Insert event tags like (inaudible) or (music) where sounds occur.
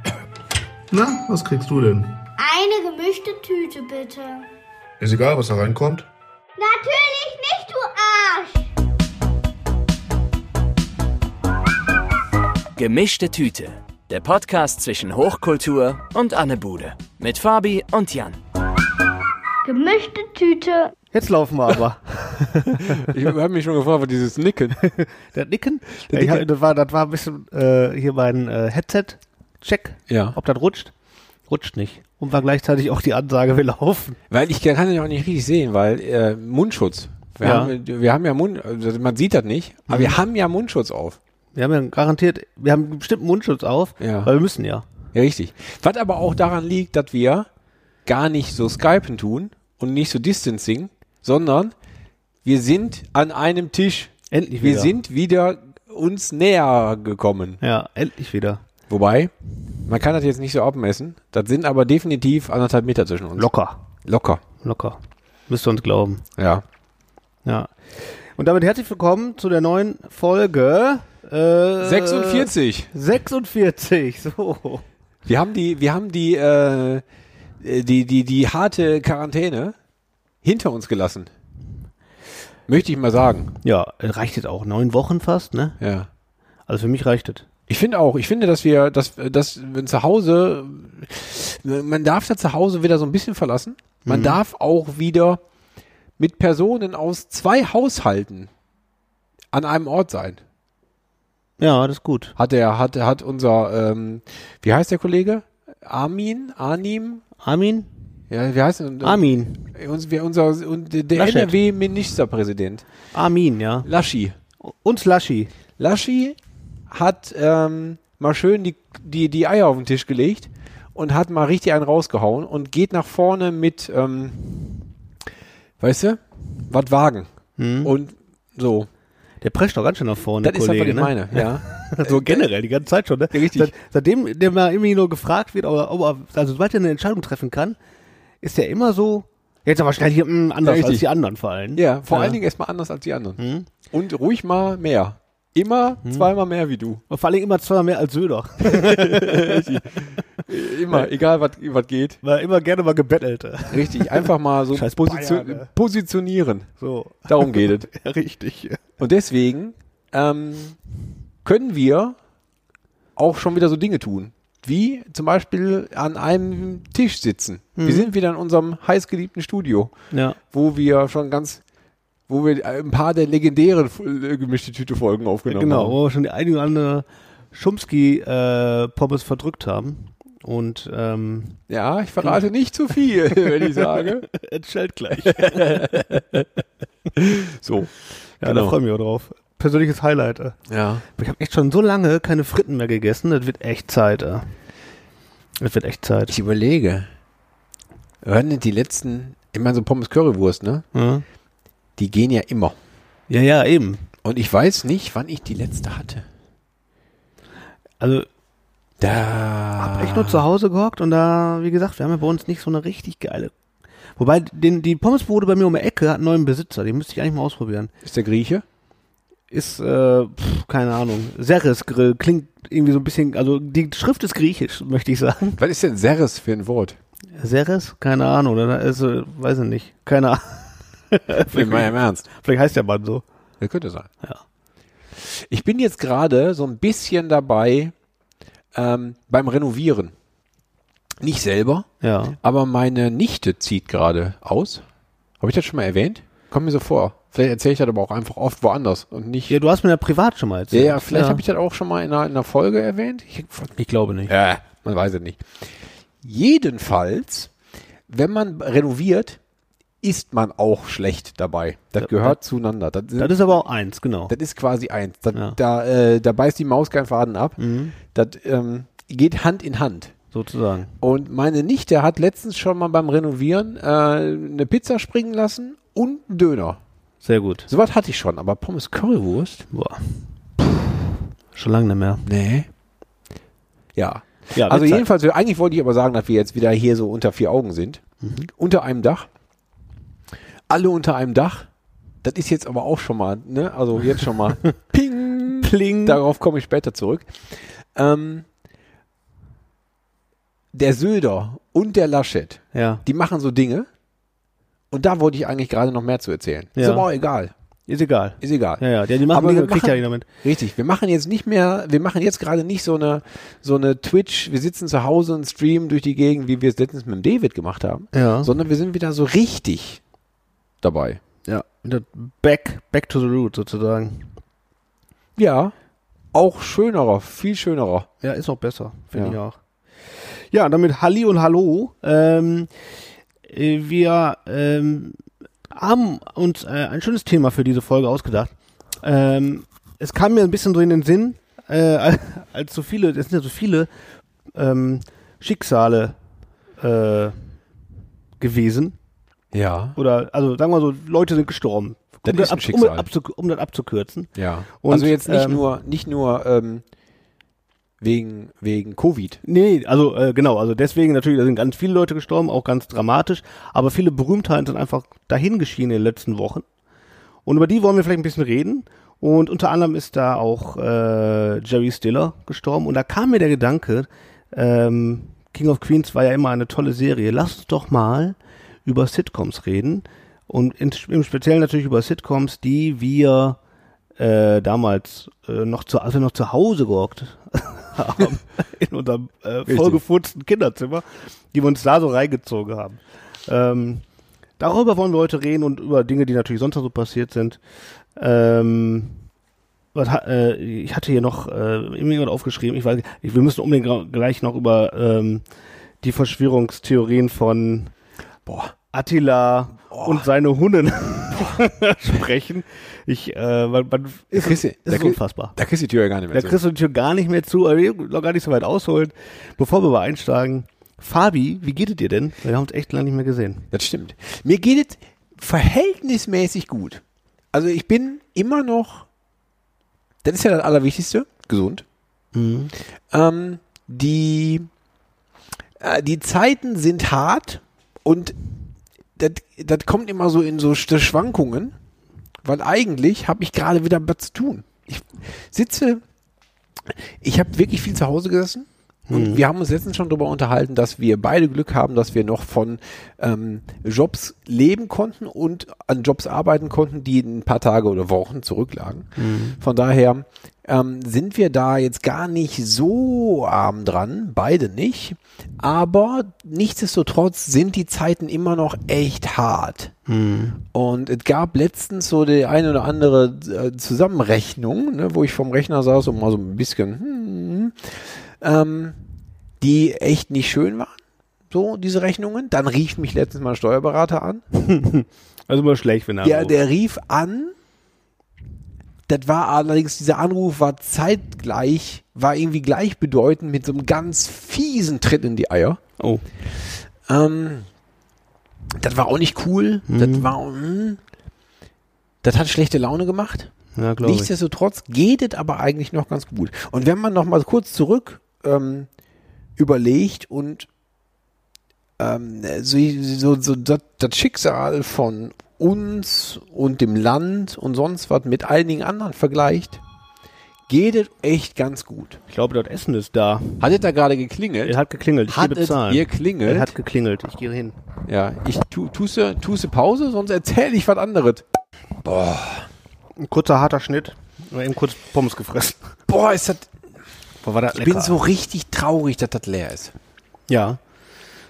Na, was kriegst du denn? Eine gemischte Tüte bitte. Ist egal, was da reinkommt. Natürlich nicht, du Arsch! Gemischte Tüte. Der Podcast zwischen Hochkultur und Anne Bude. Mit Fabi und Jan. Gemischte Tüte. Jetzt laufen wir aber. Ich habe mich schon gefragt, was dieses Nicken. Der Nicken, Der Ich Nicken. hab, das, war, das war ein bisschen äh, hier mein äh, Headset-Check, Ja. ob das rutscht. Rutscht nicht. Und war gleichzeitig auch die Ansage, wir laufen. Weil ich kann ja auch nicht richtig sehen, weil äh, Mundschutz. Wir, Ja. Mhm. haben, wir haben ja Mund, also man sieht das nicht, aber wir haben ja Mundschutz auf. Wir haben ja garantiert, wir haben bestimmt einen Mundschutz auf, Ja. weil wir müssen ja. Ja, richtig. Was aber auch daran liegt, dass wir gar nicht so Skypen tun und nicht so Distancing, sondern wir sind an einem Tisch. Endlich Wir wieder. sind wieder uns näher gekommen. Ja, endlich wieder. Wobei, man kann das jetzt nicht so abmessen. Das sind aber definitiv anderthalb Meter zwischen uns. Locker. Locker. Locker. Müsst ihr uns glauben. Ja. Ja. Und damit herzlich willkommen zu der neuen Folge. Äh, 46. 46, so. Wir haben die, wir haben die, äh, die, die, die harte Quarantäne hinter uns gelassen. Möchte ich mal sagen. Ja, reicht jetzt auch. Neun Wochen fast, ne? Ja. Also für mich reicht es. Ich finde auch, ich finde, dass wir, dass, dass wenn zu Hause, man darf da zu Hause wieder so ein bisschen verlassen. Man darf auch wieder mit Personen aus zwei Haushalten an einem Ort sein. Ja, das ist gut. Hat der, hat, hat unser, ähm, wie heißt der Kollege? Armin? Arnim? Armin? Ja, wie heißt er? Armin. Uns, wir, unser, und der Laschet. NRW-Ministerpräsident, Armin, ja. Laschi. Und Slushy. Laschi hat ähm, mal schön die, die, die Eier auf den Tisch gelegt und hat mal richtig einen rausgehauen und geht nach vorne mit, ähm, weißt du, was wagen. Hm. Und so. Der prescht doch ganz schön nach vorne, Das der ist halt, was Kollege, ich ne? meine. Ja. (laughs) So generell, die ganze Zeit schon, ne? Richtig. Seit, seitdem der mal irgendwie nur gefragt wird, aber, aber also sobald er eine Entscheidung treffen kann, ist der immer so, jetzt aber schnell hier mm, anders Richtig. als die anderen fallen. ja, vor allen Dingen erstmal anders als die anderen. Hm. Und ruhig mal mehr. Immer zweimal mehr wie du. Und vor allen Dingen immer zweimal mehr als Söder. (laughs) Immer, egal was was geht. War immer gerne mal gebettelt. Richtig, einfach mal so Scheiß positio- Bayern, ne? positionieren. So. Darum geht es. Ja, richtig. Und deswegen ähm, können wir auch schon wieder so Dinge tun. Wie zum Beispiel an einem Tisch sitzen. Wir sind wieder in unserem heißgeliebten Studio, Ja. wo wir schon ganz, wo wir ein paar der legendären äh, gemischte Tüte-Folgen aufgenommen Genau, haben. wo wir schon die eine oder andere Schumski-Pommes verdrückt haben. Und, ähm, Ja, ich verrate nicht zu viel, (laughs) wenn ich sage. entscheidet gleich. So. Ja, da freue ich mich auch drauf. Persönliches Highlight. Äh. Ja. Genau. Ich habe echt schon so lange keine Fritten mehr gegessen. Das wird echt Zeit. Äh. Das wird echt Zeit. Ich überlege, wann sind die letzten, ich meine, so Pommes Currywurst, ne? Ja, Die gehen ja immer. ja, ja eben. Und ich weiß nicht, wann ich die letzte hatte. Also Da. hab echt nur zu Hause gehockt und da, wie gesagt, wir haben ja bei uns nicht so eine richtig geile. Wobei, den, die Pommesbude bei mir um die Ecke hat einen neuen Besitzer. Den müsste ich eigentlich mal ausprobieren. Ist der Grieche? Ist, äh, pf, keine Ahnung. Serres Grill klingt irgendwie so ein bisschen, also die Schrift ist griechisch, möchte ich sagen. Was ist denn Serres für (laughs) ein Wort? Serres? Keine Ahnung. Oder ist, äh, weiß ich nicht. Keine Ahnung. (laughs) In meinem Ernst. Vielleicht heißt der Mann so. Das könnte sein. Ja. Ich bin jetzt gerade so ein bisschen dabei ähm, beim Renovieren. Nicht selber, Ja. aber meine Nichte zieht gerade aus. Habe ich das schon mal erwähnt? Kommt mir so vor. Vielleicht erzähle ich das aber auch einfach oft woanders und nicht. Ja, du hast mir ja privat schon mal Ja, erzählt. ja, vielleicht habe ich das auch schon mal in einer, in einer Folge erwähnt. Ich, Ich glaube nicht. äh, man weiß es nicht. Jedenfalls, wenn man renoviert, ist man auch schlecht dabei. Das gehört zueinander. Das, Das ist aber auch eins, genau. das ist quasi eins. Das, Ja. Mhm. da, äh, da beißt die Maus keinen Faden ab. Das ähm, geht Hand in Hand. Sozusagen. Und meine Nichte hat letztens schon mal beim Renovieren äh, eine Pizza springen lassen und einen Döner. Sehr gut. Sowas hatte ich schon, aber Pommes Currywurst? Boah. Schon lange nicht mehr. Nee. Also Ja. Ja, also Witz halt. jedenfalls, eigentlich wollte ich aber sagen, dass wir jetzt wieder hier so unter vier Augen sind. Mhm. unter einem Dach. Alle unter einem Dach. Das ist jetzt aber auch schon mal, ne? Also jetzt (laughs) schon mal. Ping! Pling. Darauf komme ich später zurück. Ähm, der Söder und der Laschet, Ja. die machen so Dinge. Und da wollte ich eigentlich gerade noch mehr zu erzählen. Ist Ja. aber auch egal. Ist egal. Ist egal. Ja, ja, die machen Aber Dinge, wir kriegt ja machen- jeder mit. Richtig, wir machen jetzt nicht mehr, wir machen jetzt gerade nicht so eine, so eine Twitch, wir sitzen zu Hause und streamen durch die Gegend, wie wir es letztens mit dem David gemacht haben, Ja. sondern wir sind wieder so richtig dabei. Ja. Wieder Back, back to the root sozusagen. Ja, auch schönerer, viel schönerer. Ja, ist auch besser, finde Ja. ich auch. Ja, und damit Halli und Hallo. Ähm, äh, wir ähm, haben uns äh, ein schönes Thema für diese Folge ausgedacht. Ähm, es kam mir ein bisschen so in den Sinn, äh, als so viele, es sind ja so viele ähm, Schicksale äh, gewesen. Ja, Oder, also sagen wir so, Leute sind gestorben. Das um, ist ein ab- um, Schicksal. abzu- um das abzukürzen. ja. Und, also jetzt nicht ähm, nur, nicht nur ähm, wegen, wegen Covid. Nee, also äh, genau, also deswegen natürlich, da sind ganz viele Leute gestorben, auch ganz dramatisch, aber viele Berühmtheiten sind einfach dahingeschieden in den letzten Wochen. Und über die wollen wir vielleicht ein bisschen reden. Und unter anderem ist da auch äh, Jerry Stiller gestorben. Und da kam mir der Gedanke, ähm, King of Queens war ja immer eine tolle Serie. Lass uns doch mal über Sitcoms reden. Und in, im Speziellen natürlich über Sitcoms, die wir äh, damals äh, noch zu, als wir noch zu Hause gehockt (laughs) haben, in unserem äh, vollgefurzten Kinderzimmer, die wir uns da so reingezogen haben. Ähm, darüber wollen wir heute reden und über Dinge, die natürlich sonst noch so passiert sind. Ähm, was, ha- äh, ich hatte hier noch äh, irgendjemand aufgeschrieben, ich weiß nicht, ich- wir müssen unbedingt gra- gleich noch über ähm, die Verschwörungstheorien von Boah. Attila und seine Hunden (laughs) sprechen. Ich, äh, man, man, Da kriegst, du- es da, ist kriegst, unfassbar. da kriegst du die Tür ja gar nicht Da mehr zu. kriegst du die Tür gar nicht mehr zu, aber wir können noch gar nicht so weit ausholen. Bevor wir mal einsteigen, Fabi, wie geht es dir denn? Wir haben uns echt lange nicht mehr gesehen. Das stimmt. Mir geht es verhältnismäßig gut. Also ich bin immer noch, das ist ja das Allerwichtigste, gesund. Ähm, die, äh, die Zeiten sind hart und das, das kommt immer so in so Sch- Schwankungen, weil eigentlich habe ich gerade wieder was zu tun. Ich sitze, ich habe wirklich viel zu Hause gesessen. Und wir haben uns letztens schon darüber unterhalten, dass wir beide Glück haben, dass wir noch von ähm, Jobs leben konnten und an Jobs arbeiten konnten, die ein paar Tage oder Wochen zurücklagen. Von daher ähm, sind wir da jetzt gar nicht so arm dran, beide nicht. Aber nichtsdestotrotz sind die Zeiten immer noch echt hart. Und es gab letztens so die eine oder andere äh, Zusammenrechnung, ne, wo ich vom Rechner saß und mal so ein bisschen, hm, ähm, die echt nicht schön waren. So, diese Rechnungen. Dann rief mich letztens mal ein Steuerberater an. Also immer schlecht, wenn er Ja, anruft. der rief an. Das war allerdings, dieser Anruf war zeitgleich, war irgendwie gleichbedeutend mit so einem ganz fiesen Tritt in die Eier. Oh. Ähm, das war auch nicht cool. Das war, mm, das hat schlechte Laune gemacht. Ja, glaube ich. Nichtsdestotrotz geht es aber eigentlich noch ganz gut. Und wenn man noch mal kurz zurück ähm, überlegt und ähm, so, so, so das, das Schicksal von uns und dem Land und sonst was mit einigen anderen vergleicht, geht es echt ganz gut. Ich glaube, das Essen ist da. Hat es da gerade geklingelt? Er hat geklingelt. Ich Hat gebe es Zahlen. ihr klingelt? Er hat geklingelt. Ich gehe hin. Ja, ich tu, tuse, tuse Pause, sonst erzähle ich was anderes. Ein kurzer, harter Schnitt. Wir eben kurz Pommes gefressen. Boah, ist das, Boah, war das ich bin so richtig traurig, dass das leer ist. Ja.